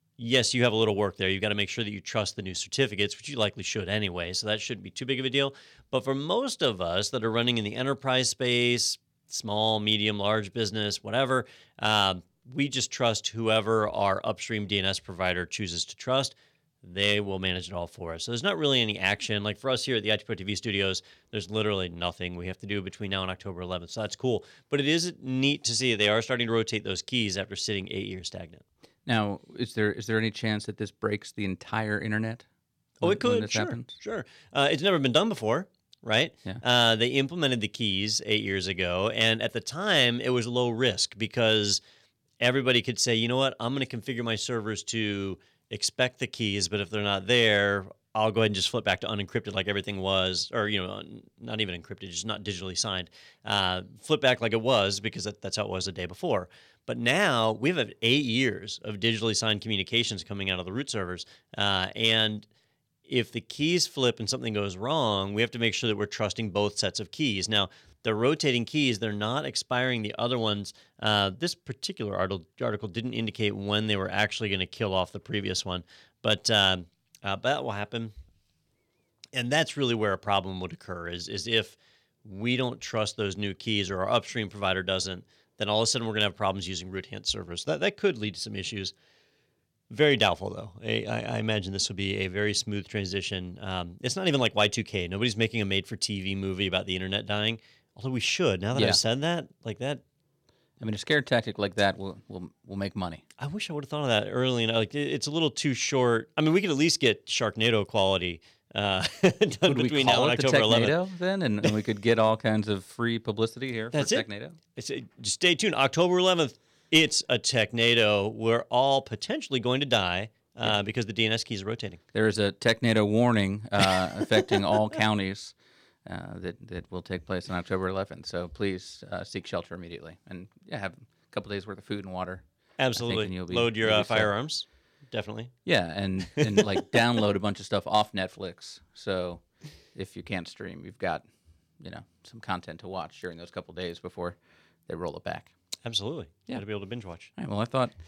yes, you have a little work there. You've got to make sure that you trust the new certificates, which you likely should anyway. So that shouldn't be too big of a deal. But for most of us that are running in the enterprise space, small, medium, large business, whatever, um, we just trust whoever our upstream DNS provider chooses to trust. They will manage it all for us. So there's not really any action. Like for us here at the IT Pro TV studios, there's literally nothing we have to do between now and October 11th. So that's cool. But it is neat to see they are starting to rotate those keys after sitting eight years stagnant. Now, is there is there any chance that this breaks the entire internet? Oh, it could. Sure, happens? sure. Uh, it's never been done before, right? Yeah. Uh, they implemented the keys eight years ago, and at the time, it was low risk because everybody could say, you know what, I'm going to configure my servers to expect the keys, but if they're not there, I'll go ahead and just flip back to unencrypted like everything was, or you know, not even encrypted, just not digitally signed. Uh, flip back like it was because that, that's how it was the day before. But now we have eight years of digitally signed communications coming out of the root servers, uh, and if the keys flip and something goes wrong, we have to make sure that we're trusting both sets of keys. Now, the rotating keys, they're not expiring the other ones. Uh, this particular article, didn't indicate when they were actually going to kill off the previous one, but um, uh, but that will happen. And that's really where a problem would occur is, is if we don't trust those new keys or our upstream provider doesn't, then all of a sudden we're going to have problems using root hint servers. That, that could lead to some issues. Very doubtful, though. I, I imagine this will be a very smooth transition. Um, it's not even like Y2K. Nobody's making a made for TV movie about the internet dying. Although we should. Now that Yeah. I've said that, like that, I mean, a scare tactic like that will will will make money. I wish I would have thought of that early. And like, it's a little too short. I mean, we could at least get Sharknado quality uh, done Would we between now and it the October 11th. Then, and, and we could get all kinds of free publicity here That's for it. Technado? It's a, just stay tuned. October 11th, it's a Technado. We're all potentially going to die uh, because the DNS keys are rotating. There is a Technado warning uh, affecting all counties uh, that that will take place on October 11th. So please uh, seek shelter immediately, and yeah, have a couple days worth of food and water. Absolutely. and you'll be- Load your uh, firearms. Definitely. Yeah, and and like download a bunch of stuff off Netflix. So if you can't stream, you've got you know some content to watch during those couple days before they roll it back. Absolutely. Yeah. To be able to binge watch. All right, well, I thought,